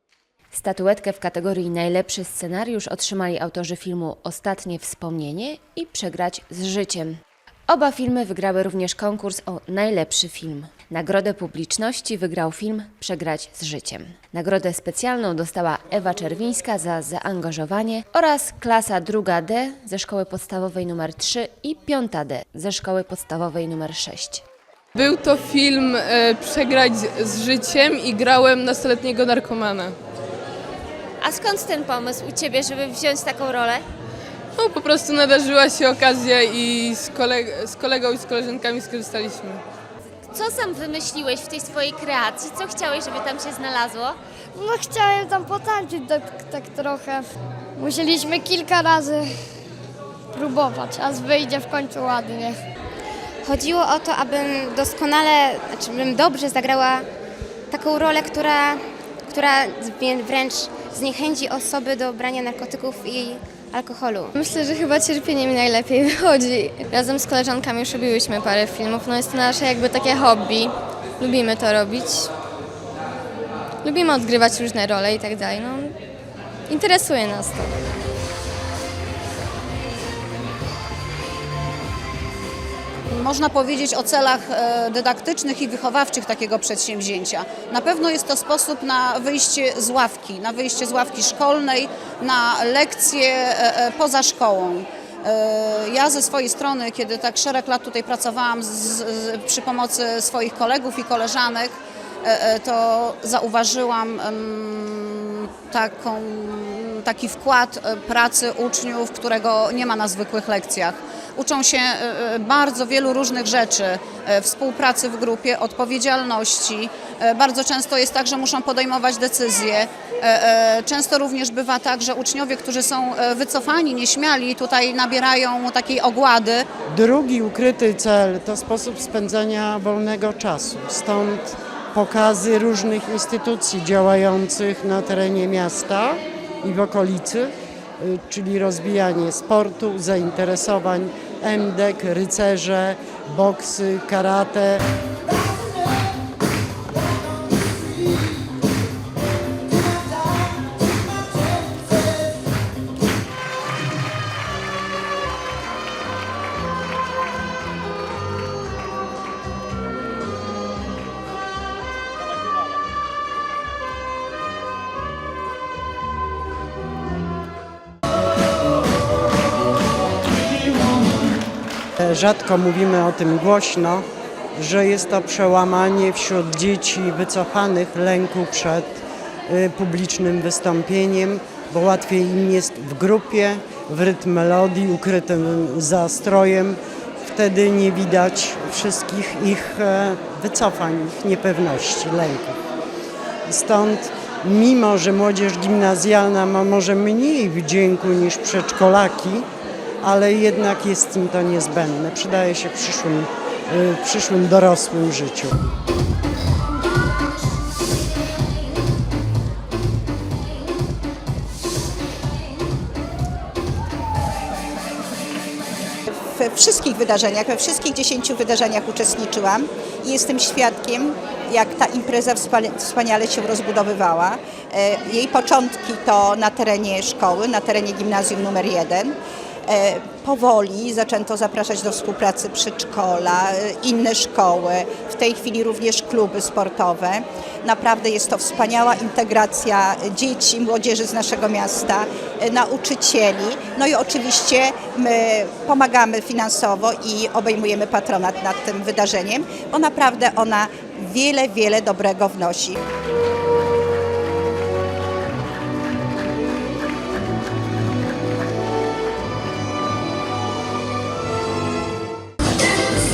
Statuetkę w kategorii najlepszy scenariusz otrzymali autorzy filmu Ostatnie wspomnienie i Przegrać z życiem. Oba filmy wygrały również konkurs o najlepszy film. Nagrodę publiczności wygrał film Przegrać z życiem. Nagrodę specjalną dostała Ewa Czerwińska za zaangażowanie oraz klasa druga D ze szkoły podstawowej nr 3 i piąta D ze szkoły podstawowej nr 6. Był to film e, Przegrać z- z życiem i grałem nastoletniego narkomana. A skąd ten pomysł u Ciebie, żeby wziąć taką rolę? No po prostu nadarzyła się okazja i z, koleg- z kolegą i z koleżankami skorzystaliśmy. Co sam wymyśliłeś w tej swojej kreacji? Co chciałeś, żeby tam się znalazło? No chciałem tam potańczyć tak, tak trochę. Musieliśmy kilka razy próbować, aż wyjdzie w końcu ładnie. Chodziło o to, abym doskonale, znaczy bym dobrze zagrała taką rolę, która, która wręcz zniechęci osoby do brania narkotyków i alkoholu. Myślę, że chyba cierpienie mi najlepiej wychodzi. Razem z koleżankami już robiłyśmy parę filmów. No jest to nasze jakby takie hobby. Lubimy to robić. Lubimy odgrywać różne role i tak dalej. No, interesuje nas to. Można powiedzieć o celach e, dydaktycznych i wychowawczych takiego przedsięwzięcia. Na pewno jest to sposób na wyjście z ławki, na wyjście z ławki szkolnej, na lekcje e, e, poza szkołą. Ja ze swojej strony, kiedy tak szereg lat tutaj pracowałam z, z, przy pomocy swoich kolegów i koleżanek, to zauważyłam taką, taki wkład pracy uczniów, którego nie ma na zwykłych lekcjach. Uczą się e, e, bardzo wielu różnych rzeczy, e, współpracy w grupie, odpowiedzialności. Bardzo często jest tak, że muszą podejmować decyzje. Często również bywa tak, że uczniowie, którzy są wycofani, nieśmiali, tutaj nabierają takiej ogłady. Drugi ukryty cel to sposób spędzania wolnego czasu. Stąd pokazy różnych instytucji działających na terenie miasta i w okolicy, y, czyli rozwijanie sportu, zainteresowań, MDEK, rycerze, boksy, karate. Rzadko mówimy o tym głośno, że jest to przełamanie wśród dzieci wycofanych lęku przed y, publicznym wystąpieniem, bo łatwiej im jest w grupie, w rytm melodii, ukrytym za strojem. Wtedy nie widać wszystkich ich e, wycofań, ich niepewności, lęków. Stąd, mimo że młodzież gimnazjalna ma może mniej wdzięku niż przedszkolaki, ale jednak jest im to niezbędne. Przydaje się w przyszłym, y, w przyszłym dorosłym życiu. we wszystkich wydarzeniach, we wszystkich dziesięciu wydarzeniach uczestniczyłam i jestem świadkiem, jak ta impreza wspania- wspaniale się rozbudowywała. E, Jej początki to na terenie szkoły, na terenie gimnazjum numer jeden. E, Powoli zaczęto zapraszać do współpracy przedszkola, e, inne szkoły, w tej chwili również kluby sportowe. Naprawdę jest to wspaniała integracja dzieci, młodzieży z naszego miasta, e, nauczycieli. No i oczywiście my pomagamy finansowo i obejmujemy patronat nad tym wydarzeniem, bo naprawdę ona wiele, wiele dobrego wnosi.